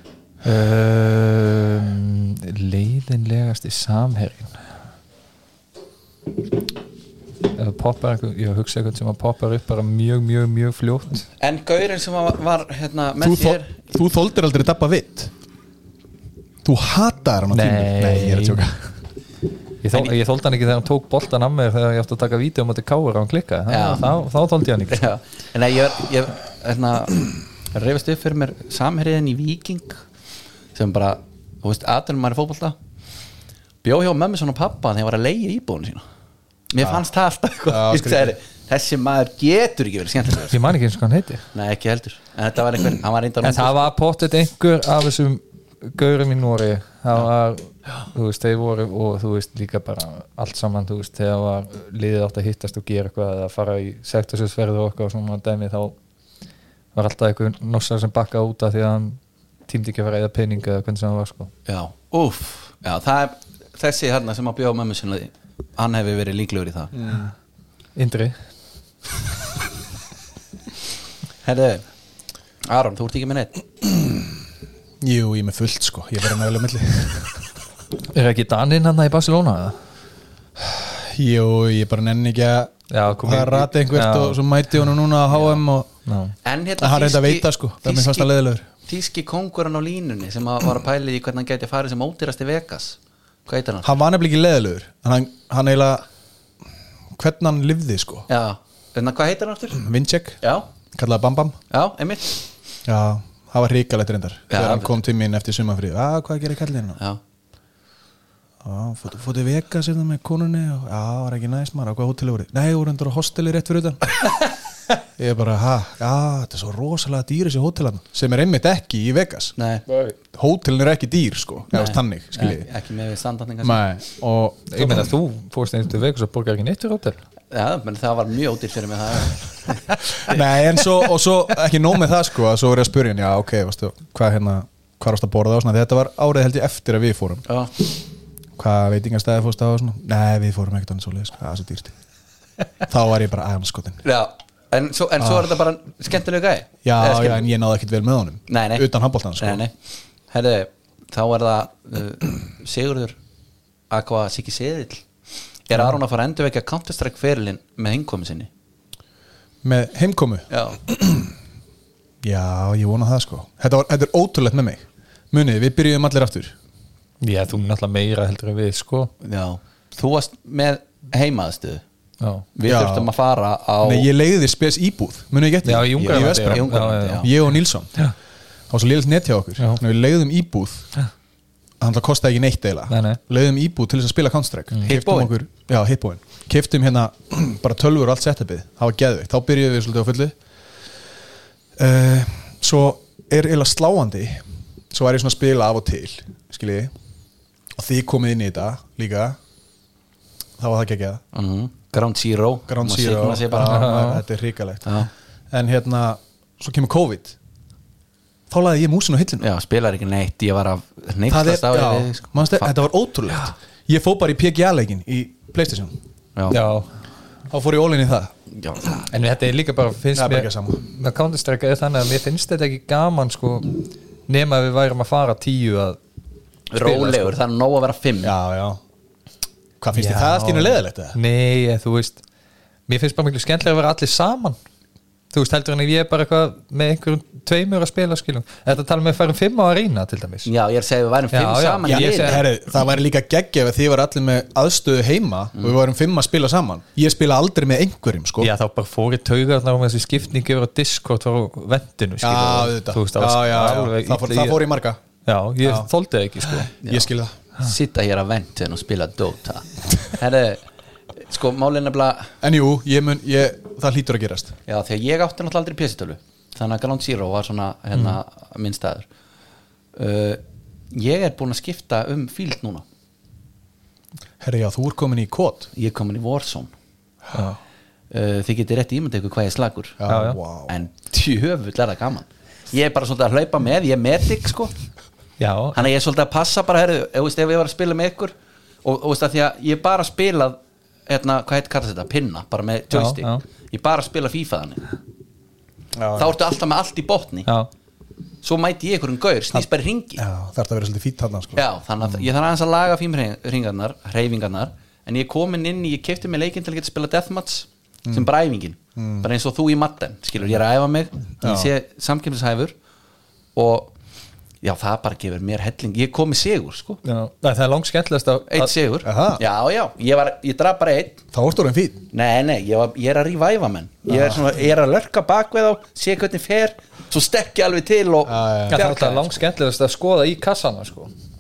um, Leiðinlegasti samherrin Ef það poppar eitthvað, ég hugsa eitthvað sem að poppar upp bara mjög, mjög, mjög fljótt En Gaurin sem var, var hérna, með þú, þó, þér þú þóldir aldrei dabba vitt þú hatar hann á tímum Nei. nei, ég er að tjóka Ég, þó, ég þóldi hann ekki þegar hann tók boltan af mér þegar ég átti að taka vídeo um að þetta káur á hann klikka Já. þá, þá þóldi ég hann ekki Já, en nei, ég, var- ég hérna, reyfist upp fyrir mér samherriðin í Viking sem bara, þú veist, aðtunum maður í fótbolta bjó hjá mömmu svona pappa þegar ég var að leiða íbúinu sína mér fannst það alltaf Já, eitthvað Ég sagði, þessi maður getur ekki verið skemmtilegur ég man ekki eins og hvað hann heiti nei, ekki heldur, en þetta var einhver hann var reynda en það var pottet einhver af þessum gaurum í Nóri það var, þú veist, þeir voru og þú veist líka bara allt saman þú veist, þegar var liðið átt að hittast og gera eitthvað eða fara í sektorsfjörðu okkar og svona dæmi þá var alltaf einhver nossar sem bakka út af því að hann tímdi ekki að fara eða peninga eða hvernig sem hann var sko já, úf, já, það er þessi hérna sem að bjó mömmu sína hann hefur verið líklegur í það Indri, herðu, Aron, þú ert ekki með neitt jú, ég er með fullt sko, ég verður með alveg milli er ekki Daninn hann í Barcelona eða? jú, ég bara nenni ekki að Já, kom að í- rata einhvert Já. og svo mæti hún núna að HM og Já. En hérna Að hann reyndi að þýski- veita, sko. Það er mér þýski- fannst hann leiðilegur. Þýski kongurinn á línunni sem að var að pæli í hvernig hann gæti farið sem ódýrasti Vegas Hvað heitir hann? hann var nefnilega ekki leðilegur hann, hann eiginlega hvernig hann lifði sko Já, en hvað heitir hann aftur? Vincek, Já, kallaði Bam Bam já, einmitt já, það var hrikalegt reyndar þegar hann við- kom til mín eftir sumafrið að hvað gerir kallið hérna Já, Já, fóttu fót í veka sérna með konunni og já, var ekki næst maður, á hvað hóteli voru nei, voru endur á hosteli rétt fyrir utan ég bara, ha, já, þetta er svo rosalega dýr þessi hótelan, sem er einmitt ekki í Vegas, nei, hótelin er ekki dýr sko, eða stannig, skiljið nei ekki með við standartninga sem- Nei, og Ég meina þú fórst einhvern til Vegas og borgar ekki neitt fyrir hótel Já, menn það var mjög ódýrt fyrir mig það Nei, en svo, og svo ekki nóg með það sko að svo voru ég að spyrja hann, já ok, veistu, hvað hérna, hvað varst að borða á svona, þetta var árið held ég eftir að við fórum, Já, hvað veitingastæði fórst á svona, nei við fórum ekkert annars svoleiðis, sko, það er svo dýrt Þá var ég bara aðanskotin já En svo, en svo er þetta bara skemmtilega gæði Ah. Já, Eða já, skemmtileg- en ég náði ekkert vel með honum Nei, nei. Utan handbóltan sko Nei, nei Herðu, þá er það uh, Sigurður Aqua Siki Seðill Er Aron að fara endur vekja Counter-Strike ferilinn með hinkomi sinni? Með heimkomu, Já já ég vona það sko Þetta, var, þetta er ótrúlegt með mig Munið, við byrjuðum allir aftur Já, þú náttúrulega meira heldur en við sko Já Þú varst með heimaðstöðu Já, Við Já. þurftum að fara á Nei, ég leiði spes íbúð, munið ekki já eftir í því? Ungarlandi Vesperan. í Ungverjalandi, já. ég og Nilsson það var svo liðilt nett hjá okkur Já. Þannig að við leiðum íbúð þannig að kostaði ekki neitt eila Nei, Mm. nei. leiðum íbúð til þess að spila Counter-Strike Keyptum Hitboy. okkur- já, hitbóin keftum hérna bara tölvur og allt setupið það var geðveikt, þá byrjuðum við svolítið á fullu uh, svo er eila sláandi svo er ég svona að spila af og til skiljiði og þið komið inn í þetta líka þá var það ekki ekki Mhm. Ground Zero Ground Má Zero signa sig bara. Já, þetta er hrikalegt Já. en hérna, svo kemur COVID þá laði ég músin á hillinu Já, spilar ekki neitt Ég var að það er, neittast á já, við sko. manstu, Fa- þetta var ótrúlegt ég fó bara í PGA-leikin í Playstation Já, þá fór ég ólinni í það já það- En þetta er líka bara finnst Það er bara mér- ekki sama. með Counter-Strike er þannig að mér finnst þetta ekki gaman sko nema að við værum að fara tíu að Rólegur, það er nóg að vera fimm Já, já Hvað finnst Já. þið það allt í hennu leðilegt eða? Nei, eh, þú veist Mér finnst bara miklu skemmtilega að vera allir saman Þú veist, heldur en ef ég er bara eitthvað með einhverjum tveimur að spila skilum Þetta tala með að fara um fimm á arína til dæmis Já, ég er að segja við værum Já, fimm já, saman já, í ég liði segi- Herri, það væri líka geggjaf að þið var allir með aðstöðu heima og við varum fimm að spila saman Ég spila aldrei með einhverjum sko Mm. Já, þá bara fórið taugarnar með þessi skipningi yfir á Discord frá vendinu Já, auðvitað. Þú veist, það var já, já, já. alveg Það, fór, illa í- það fór í marga Já, ég þoldi það ekki sko Ég skil það Sitta hér á ventin og spila Dota Herri, sko, málið er nefnilega En jú, ég mun, ég, það hlýtur að gerast Já, því að ég átti náttúrulega aldrei pjessitölu Þannig að Ground Zero var svona hérna, Mm. minn staður uh, Ég er búinn að skipta um fíld núna Herri, já, þú er komin í kót Ég er komin í Warzone Já, uh, Þið getið rétt ímyndið ykkur hvað ég er slagur Já, Já, já. vá. En tjöfull er það gaman Ég er bara svolítið að hlaupa með, ég er medic sko já Þannig að ég er svolítið að passa bara heru, ef, veist, ef ég var að spila með ykkur Og, og veist, að því að ég er bara að spila hérna, Hvað heit kallast þetta? Pinna, bara með joystick já. Ég er bara að spila FIFA þannig Þá Já, ertu alltaf með allt í botni já. Svo mæti ég ykkur um gaur, snýst bara í ringi já það ert að vera svolítið fýtt hann sko. Já, þannig að ég þarf aðeins að laga fímringarnar, hreyfingarnar en ég er komin inn í, ég kefti mig leikinn til að geta spila deathmatch Mm. sem bara æfingin bara eins og þú í matten, skilur, ég er að æfa mig ég sé samkjöfnishæfur og já, það bara gefur mér helling, ég kom í sigur, sko já. Nei, Það er langt skemmtilegast að eitt sigur, Aha. já, já, ég var ég draf bara einn, Þá ertu orðin fýtt nei, nei, ég, var, ég er að rífæfa menn, ég er, svona, ég er að lörka bakveð á, sé hvernig fer svo stekki alveg til og Já, já. Já, það er bjarga alltaf þeim, langt skemmtilegast að skoða í kassana sko.